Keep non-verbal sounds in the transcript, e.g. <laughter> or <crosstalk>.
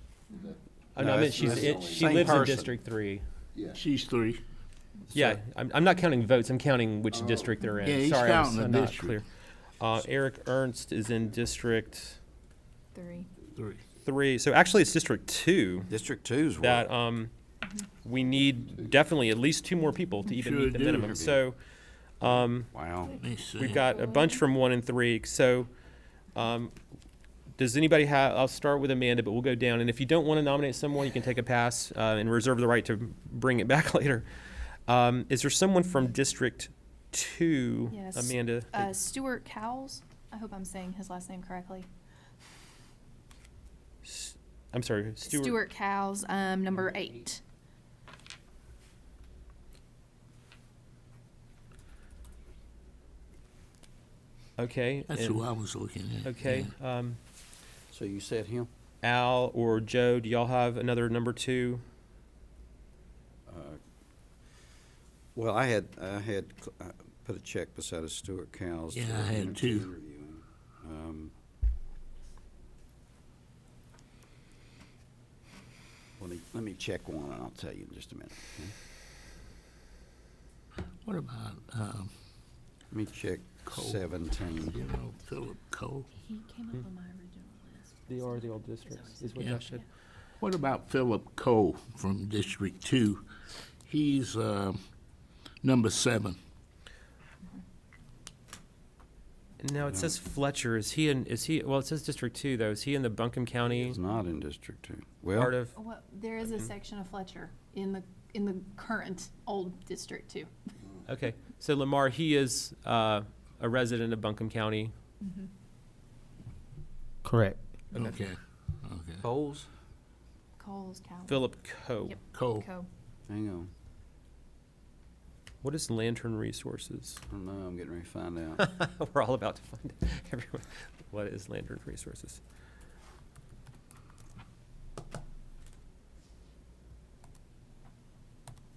Oh, No, no, I mean, it's- she's, it's it- she same lives in person. District Three. yeah. She's three. Yeah, I'm, I'm not counting votes, I'm counting which district they're Oh. Yeah, in. he's Sorry, I was counting the not district. clear. Uh, Eric Ernst is in District Three. Three. Three, so actually it's District Two District Two's were, that, um, we need definitely at least two more people to even Sure meet the do. minimum. So, um, wow. Let me see. We've got a bunch from one and three, so, um, does anybody have, I'll start with Amanda, but we'll go down, and if you don't wanna nominate someone, you can take a pass, uh, and reserve the right to bring it <laughs> back later. Um, is there someone from District Two, Yes. Amanda? Uh, Stuart Cowles, I hope I'm saying his last name correctly. S- I'm sorry, Stuart? Stuart Cowles, um, number eight. Okay. That's and- who I was looking at. Okay, um, So you said him? Al or Joe, do y'all have another number two? Well, I had, I had, cl- uh, put a check beside of Stuart Cowles. to Yeah, I had continue two. reviewing. Um, Let me, let me check one, and I'll tell you in just a minute. okay? What about, um, Let me check Cole. you seventeen. know, Philip Cole? He came up on my original list. They are the old districts, is what I Yeah. said. What about Philip Cole from District Two? He's, uh, number seven. No, it says Fletcher, is he in, is he, well, it says District Two, though, is he in the Buncombe County He's not in District Two. part Well, of? What, there is a section of Fletcher in the, in the current old district too. Okay, so Lamar, he is uh, a resident of Buncombe County. Correct. Okay. Okay. Coles, Coles, Cowles. Philip Coe. Yep. Cole. Co. hang on, What is Lantern Resources? I don't know, I'm getting ready to find out. We're all about to find <laughs> out. Everyone, what is Lantern Resources?